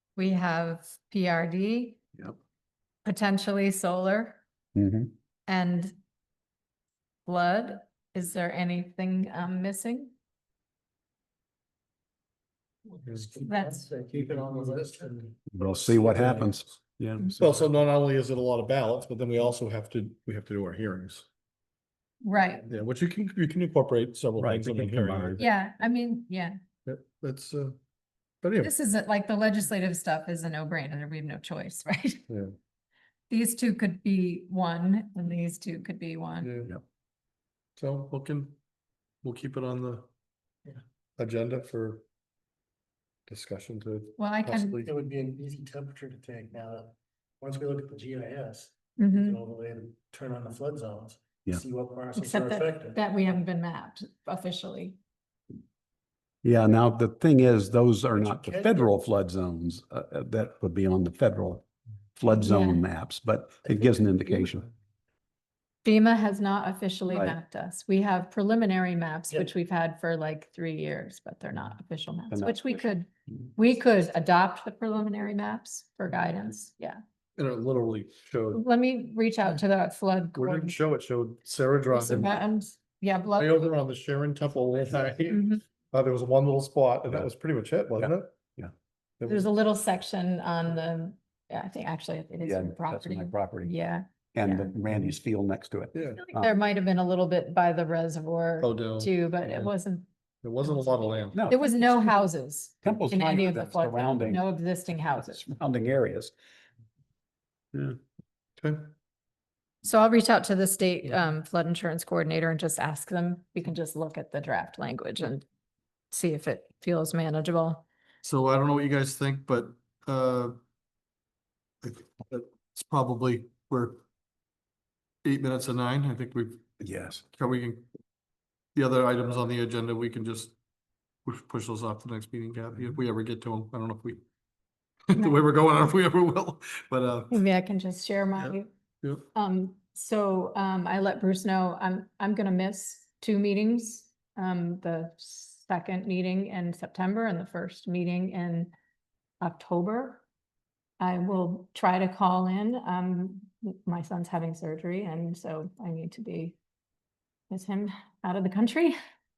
We have PRD. Yep. Potentially solar Mhm. and blood. Is there anything I'm missing? That's- Keep it on the list and. We'll see what happens. Yeah. Well, so not only is it a lot of ballots, but then we also have to, we have to do our hearings. Right. Yeah, which you can, you can incorporate several Right, things we in the can hearing. combine. Yeah, I mean, yeah, Yep, That's, uh, but anyway, this isn't like the legislative stuff is a no brainer. We have no choice, right? Yeah. These two could be one and these two could be one. yeah. Yep. So we'll can, we'll keep it on the Yeah. agenda for discussion to Well, I can possibly. It would be an easy temperature to take now that, once we look at the GIS, we Mhm. can overlay and turn on the flood zones. Yeah. See what parcels are Except affected. that, that we haven't been mapped officially. Yeah, now the thing is, those are But you not the can- federal flood zones, uh, uh, that would be on the federal flood zone maps, but it gives an indication. FEMA has not officially Right. mapped us. We have preliminary maps, Yeah. which we've had for like three years, but they're not official maps, not which we official. could, Mhm. we could adopt the preliminary maps for guidance. Yeah. And it literally showed, Let me reach out to that flood. where did it coordinator. show? It showed Sarah Drive. Some Way mountains. Yeah, blood. over on the Sharon Temple. land. Mhm. Uh, there was one little spot and that Yeah. was pretty much it, wasn't it? Yeah. It There's was- a little section on the, yeah, I think actually it is Yeah, your that's property. my property. Yeah, And yeah. the Randy's field next to it. Yeah. I think Uh, there might have been a little bit by the reservoir Odell. too, but Oh, yeah. it wasn't, There wasn't a lot of land. No. there was no houses. Temple's in any tiny, of the the flood, zone, surrounding, no existing houses. surrounding areas. Okay. So I'll reach out to the state um flood insurance coordinator and just ask them, we can just look at the draft language and see if it feels manageable. So I don't know what you guys think, but, uh, I think that it's probably, we're eight minutes of nine. I think we've, Yes. can we, the other items on the agenda, we can just push, push those off to the next meeting, Kathy, if we ever get to them. I don't know if we, the way we're going, I don't know if we ever will, but, uh, Maybe I can just share my, yeah, um, so um I let Bruce know, I'm, I'm gonna miss two meetings. Um, the second meeting in September and the first meeting in October. I will try to call in. Um, my son's having surgery and so I need to be with him out of the country.